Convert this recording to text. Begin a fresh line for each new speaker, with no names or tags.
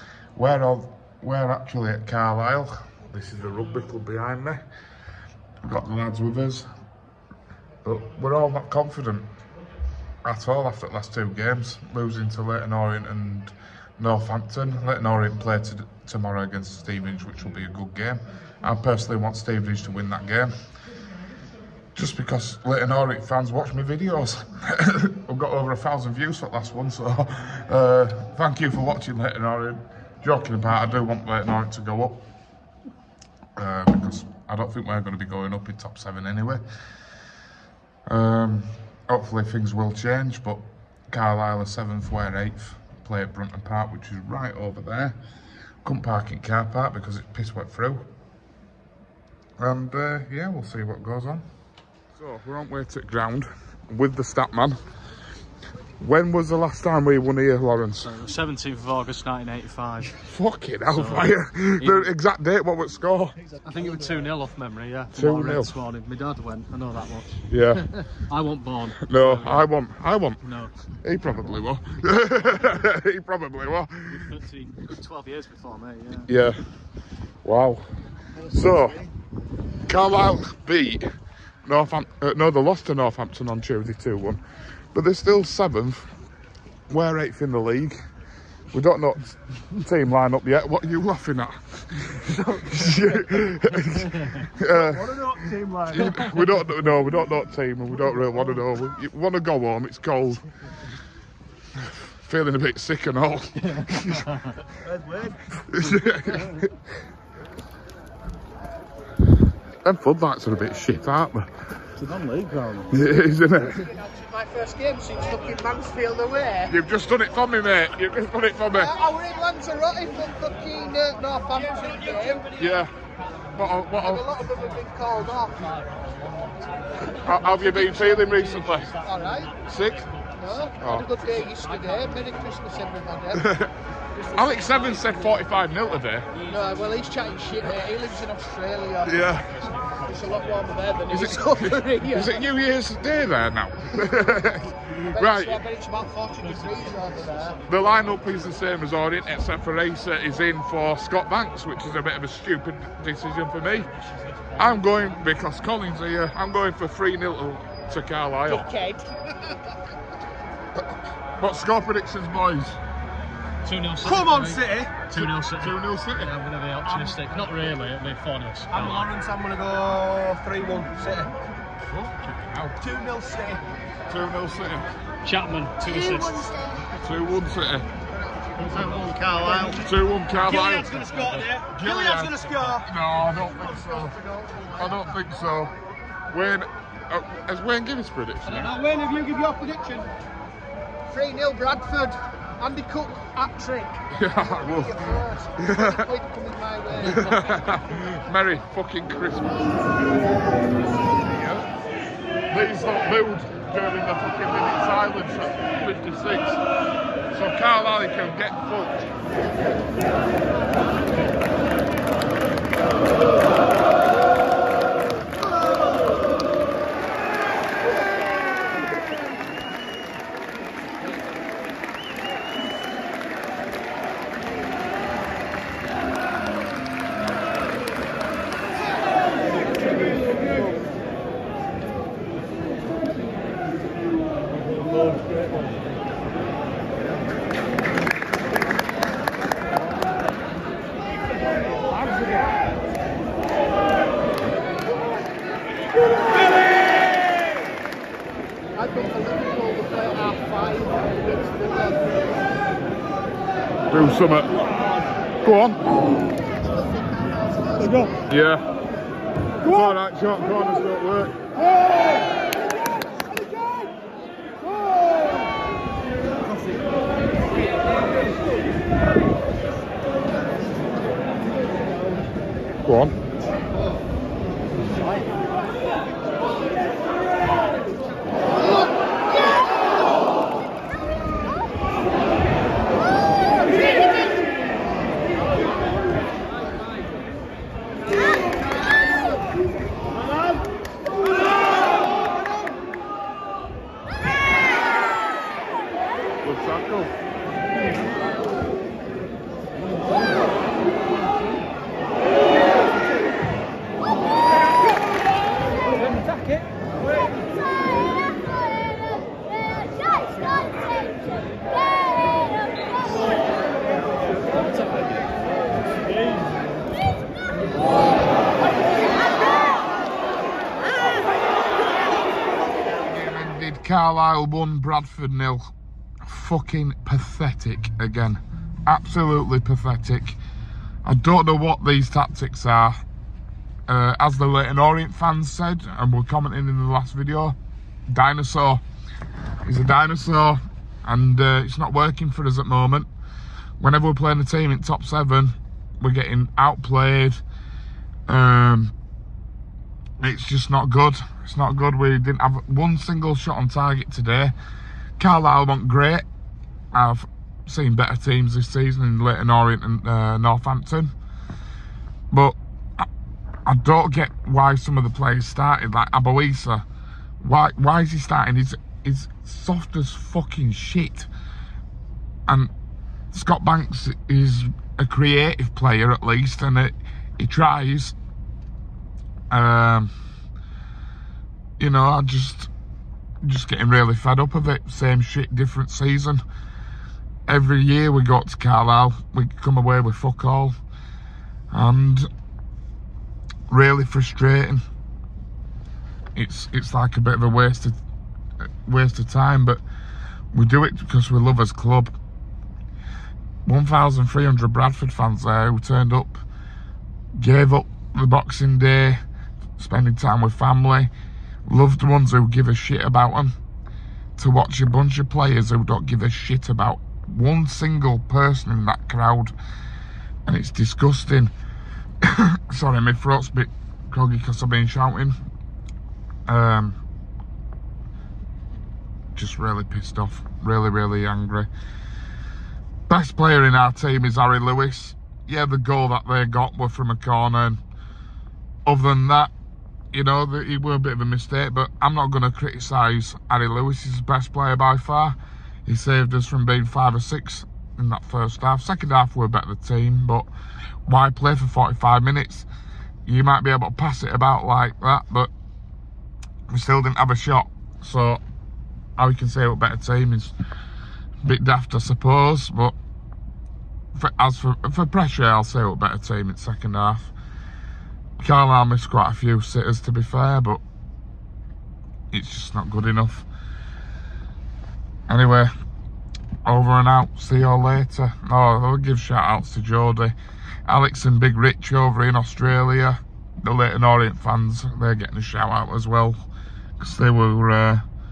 We're all, we're actually at Carlisle. This is the rugby club behind me. We've got the lads with us, but we're all not confident at all after the last two games, losing to Leyton Orient and Northampton. Leyton Orient play to, tomorrow against Stevenage, which will be a good game. I personally want Stevenage to win that game just because Leyton Orient fans watch my videos. I've got over a thousand views for that last one, so uh, thank you for watching Leyton Orient. Joking about, I do want Leyton Orient to go up uh, because I don't think we're going to be going up in top seven anyway. Um, hopefully things will change, but Carlisle are seventh, we're eighth. Play at Brunton Park, which is right over there. Couldn't park in car park because it's piss wet through. And uh, yeah, we'll see what goes on. So we're on way to ground with the stat man. When was the last time we won here, Lawrence?
So, 17th of August 1985.
Fucking hellfire. the exact date, what was score?
I think it was 2 0 off memory, yeah.
2 0.
This morning. My dad went, I know that much.
Yeah.
I wasn't born.
No, I want, I want.
No.
He probably will. he probably will.
13, 12 years before me, yeah.
Yeah. Wow. So, Carlisle beat Northampton. Uh, no, they lost to Northampton on Tuesday 2 1. But they're still seventh. We're eighth in the league. We don't know team line up yet. What are you laughing at? uh, we don't know. We don't know team, and we don't really want to know. We want to go home. It's cold. Feeling a bit sick and all. Them floodlights are a bit shit, aren't they?
It's a non-league ground.
It is, isn't it?
My first game since fucking Mansfield away.
You've just done it for me, mate. You've just done it for me.
Uh, I were in Lanzarote for fucking uh, Northampton game.
Yeah. What, what,
And a lot of them have been called off.
how have you been feeling recently?
Alright,
Sick?
no,
Oh.
had a good day yesterday. Merry Christmas, everybody.
Alex Evans said 45 nil today.
no, well, he's chatting shit, mate. He lives in Australia.
Yeah.
It's a lot warmer there than
Is
it is
it,
over here.
is it New Year's Day there now?
It's- I
right.
bet it's about 40 degrees over there.
The lineup is the same as Orient, except for Asa is in for Scott Banks, which is a bit of a stupid decision for me. I'm going, because Colin's here, I'm going for 3 0 to Carlisle.
Dickhead.
What score predictions, boys?
2 0 City.
Come on, City.
2 0 City.
2 0 City.
Yeah, I'm going to be optimistic. Not really, it'll be 4 0
I'm Lawrence, I'm going to go 3 1 City. 2 0 City.
2 0 City.
Chapman, 2 assists.
2 1 City.
2-1 Carlisle.
2 1 Carlisle.
going to score there.
Gillian.
going to score.
No, I don't think so. I don't think so. Wayne, uh, has Wayne given his prediction?
Now, Wayne, have you give your prediction? 3 0 Bradford. Andy Cook hat trick.
Yeah, I will.
Your first. 50 quid coming my way.
Merry fucking Christmas. These not moved during the fucking minute silence at 56. So Carlisle can get fucked.
I think Liverpool to play at half five against Villa.
Do something. Go on. Yeah. Go on. Corners don't work. Good tackle. Game ended. Carlisle won, Bradford nil. Fucking pathetic again. Absolutely pathetic. I don't know what these tactics are. Uh, as the Leyton Orient fans said, and were commenting in the last video, dinosaur. He's a dinosaur, and uh, it's not working for us at the moment. Whenever we're playing a team in top seven, we're getting outplayed. Um, it's just not good. It's not good. We didn't have one single shot on target today. Carlisle weren't great. I've seen better teams this season in Leyton Orient and uh, Northampton. But I, I don't get why some of the players started, like Aboisa. Why why is he starting? He's, he's soft as fucking shit. And Scott Banks is a creative player at least, and it, he tries. Um, you know, I just just getting really fed up of it. Same shit, different season. Every year we go to Carlisle, we come away with fuck all, and really frustrating. It's it's like a bit of a waste of waste of time, but we do it because we love as club. 1,300 Bradford fans there who turned up, gave up the Boxing Day, spending time with family, loved ones who give a shit about them, to watch a bunch of players who don't give a shit about one single person in that crowd. And it's disgusting. Sorry, my throat's a bit groggy because I've been shouting. Um, just really pissed off, really, really angry. Best player in our team is Harry Lewis. Yeah, the goal that they got were from a corner. And other than that, you know, that he were a bit of a mistake, but I'm not going to criticise Harry Lewis. He's the best player by far. He saved us from being five or six in that first half. Second half, we were a better team, but why play for 45 minutes? You might be able to pass it about like that, but we still didn't have a shot. So, how you can say we're a better team is a bit daft, I suppose, but for, as for, for pressure, I'll say we're a better team in second half. Carlisle missed quite a few sitters to be fair, but it's just not good enough. Anyway, over and out. See you all later. Oh, I'll give shout outs to Jody, Alex and Big Rich over in Australia. The Leyton Orient fans, they're getting a shout out as well. Because they were uh,